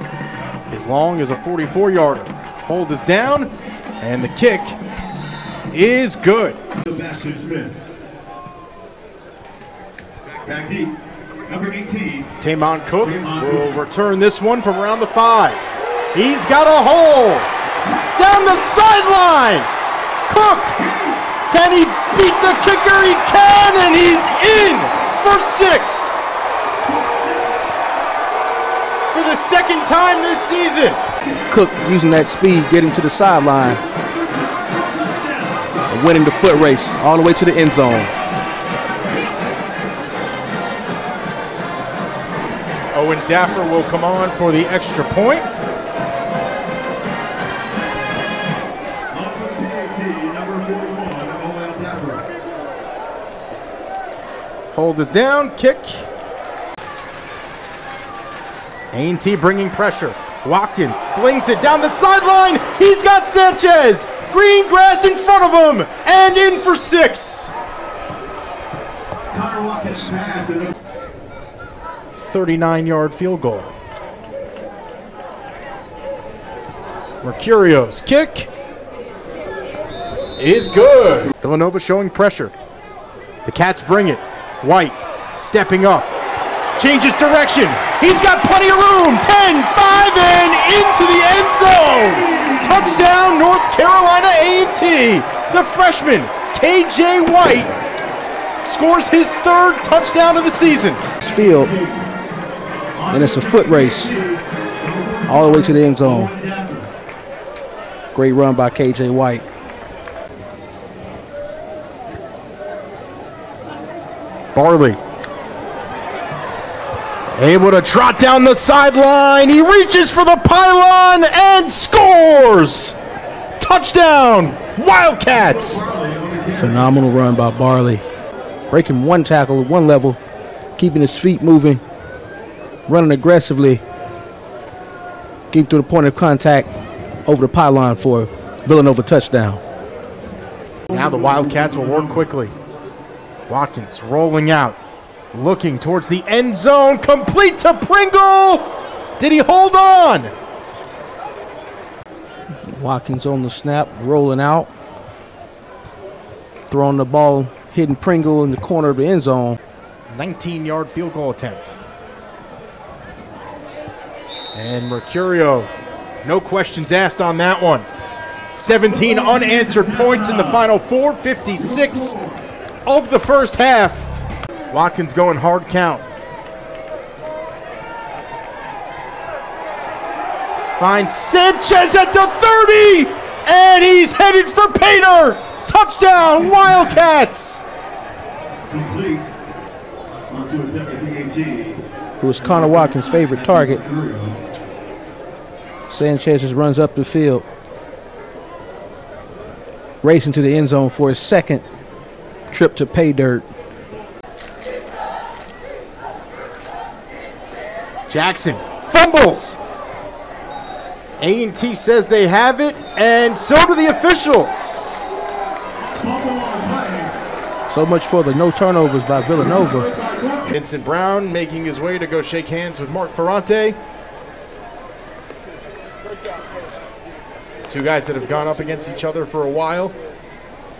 as long as a 44 yarder. Hold is down, and the kick is good. Sebastian Smith. Back deep. Number 18. Tamon Cook will return this one from around the five. He's got a hole down the sideline. Cook, can he beat the kicker? He can, and he's in for six. The second time this season. Cook using that speed, getting to the sideline, winning the foot race all the way to the end zone. Oh, Owen Daffer will come on for the extra point. Off of PAT, number 41, Owen Dapper. Hold this down, kick. A&T bringing pressure. Watkins flings it down the sideline. He's got Sanchez. Green grass in front of him and in for six. Connor Watkins pass. and a- 39 yard field goal. Mercurio's kick is good. Villanova showing pressure. The Cats bring it. White stepping up. Changes direction. He's got plenty of room. 10, 5, and into the end zone. Touchdown, North Carolina A&T. The freshman, KJ White, scores his third touchdown of the season. Field, and it's a foot race all the way to the end zone. Great run by KJ White. Barley. Able to trot down the sideline. He reaches for the pylon and scores. Touchdown, Wildcats. Phenomenal run by Barley. Breaking one tackle at one level, keeping his feet moving, running aggressively, getting through the point of contact over the pylon for Villanova touchdown. Now the Wildcats will work quickly. Watkins rolling out, looking towards the end zone, complete to Pringle. Did he hold on? Watkins on the snap, rolling out, throwing the ball, hitting Pringle in the corner of the end zone. 19 yard field goal attempt. And Mercurio, no questions asked on that one. 17 unanswered points in the final 456 of the first half. Watkins going hard count. Finds Sanchez at the 30, and he's headed for pay dirt. Touchdown, Wildcats. Complete. Onto a second PAT. who was Connor Watkins' favorite target. Sanchez just runs up the field, racing to the end zone for his second trip to pay dirt. Jackson fumbles. A&T says they have it, and so do the officials. Fumble on play. So much for the no turnovers by Villanova. Vincent Brown making his way to go shake hands with Mark Ferrante. Two guys that have gone up against each other for a while.